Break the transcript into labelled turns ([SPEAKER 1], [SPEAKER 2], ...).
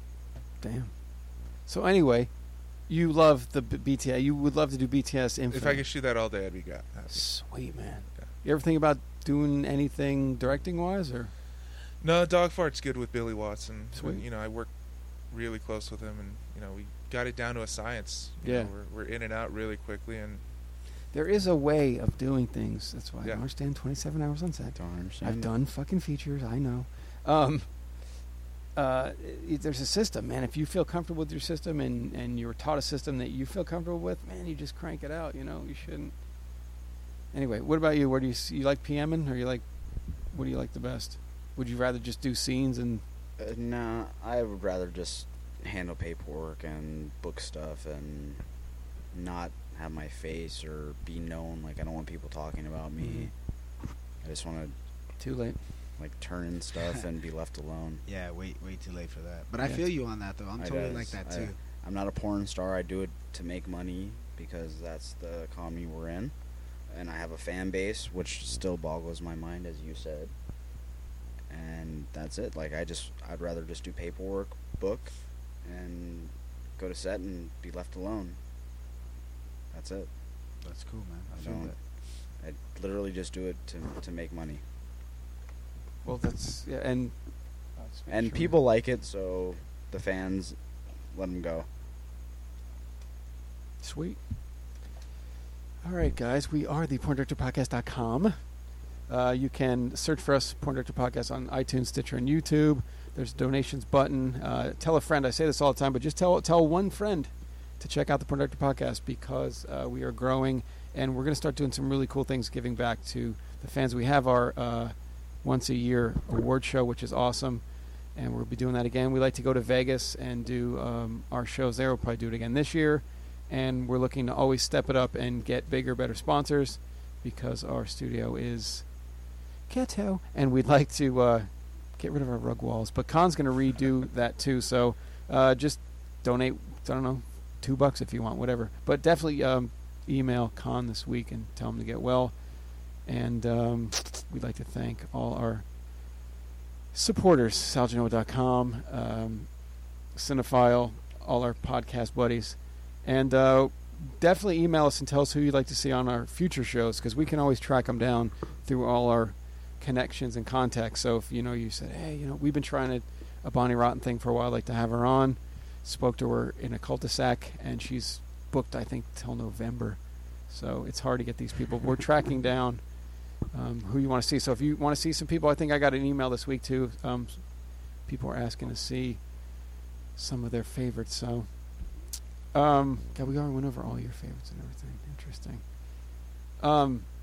[SPEAKER 1] Damn. So anyway, you love the B- BTS. You would love to do BTS Infinite.
[SPEAKER 2] If I could shoot that all day, I'd be got.
[SPEAKER 1] Sweet man.
[SPEAKER 2] Yeah.
[SPEAKER 1] You ever think about doing anything directing wise, or
[SPEAKER 2] No, dog fart's good with Billy Watson.
[SPEAKER 1] Sweet.
[SPEAKER 2] You know, I work really close with him, and you know, we got it down to a science. You
[SPEAKER 1] Yeah.
[SPEAKER 2] know, we're, we're in and out really quickly, and
[SPEAKER 1] there is a way of doing things. That's why I
[SPEAKER 2] Yeah.
[SPEAKER 1] don't understand. Twenty-seven hours on set.
[SPEAKER 3] Don't understand.
[SPEAKER 1] I've done fucking features. I know. Um, uh, i- there's a system, man. If you feel comfortable with your system and, and you were taught a system that you feel comfortable with, man, you just crank it out. You know, you shouldn't. Anyway, what about you? Where do you s- you like PMing or you like? What do you like the best? Would you rather just do scenes and
[SPEAKER 3] Uh, nah, I would rather just handle paperwork and book stuff and not have my face or be known. Like I don't want people talking about me. I just want to
[SPEAKER 1] too late?
[SPEAKER 3] like turn in stuff and be left alone.
[SPEAKER 4] Yeah, wait, way too late for that. But I
[SPEAKER 1] Yeah.
[SPEAKER 4] feel you on that though. I'm
[SPEAKER 3] I
[SPEAKER 4] totally
[SPEAKER 3] does.
[SPEAKER 4] like that
[SPEAKER 3] I-
[SPEAKER 4] too.
[SPEAKER 3] I'm not a porn star. I do it to make money because that's the economy we're in, and I have a fan base, which still boggles my mind, as you said. And that's it. Like I just, I'd rather just do paperwork, book, and go to set and be left alone. That's it.
[SPEAKER 4] That's cool, man.
[SPEAKER 3] I
[SPEAKER 4] I feel
[SPEAKER 3] don't.
[SPEAKER 4] it.
[SPEAKER 3] I literally just do it to to make money,
[SPEAKER 1] Well, that's yeah, and
[SPEAKER 3] and people like it, so the fans let them go.
[SPEAKER 1] Sweet. All right, guys, we are the PornDirectorPodcast.com. Uh, you can search for us, Porn Director Podcast, on iTunes, Stitcher, and YouTube. There's a donations button. Uh, tell a friend. I say this all the time, but just tell tell one friend to check out the Porn Director Podcast because uh, we are growing and we're going to start doing some really cool things, giving back to the fans. We have our uh, once a year award show, which is awesome, and we'll be doing that again. We like to go to Vegas and do um, our shows there. We'll probably do it again this year, and we're looking to always step it up and get bigger, better sponsors because our studio is ghetto, and we'd like to uh, get rid of our rug walls. But Khan's going to redo that too, so uh, just donate. I don't know, two bucks if you want, whatever. But definitely um, email Khan this week and tell him to get well. And um, we'd like to thank all our supporters, salgenoa.com, um, Cinephile, all our podcast buddies. And uh, definitely email us and tell us who you'd like to see on our future shows because we can always track them down through all our connections and contacts. So if you know you said, hey, you know, we've been trying to, a Bonnie Rotten thing for a while, I'd like to have her on. Spoke to her in a cul-de-sac, and she's booked, I think, till November. So it's hard to get these people. We're tracking down um, who you want to see. So if you want to see some people, I think I got an email this week too. Um, s- people are asking to see some of their favorites. So, um, God, we already went over all your favorites and everything. Interesting. Um,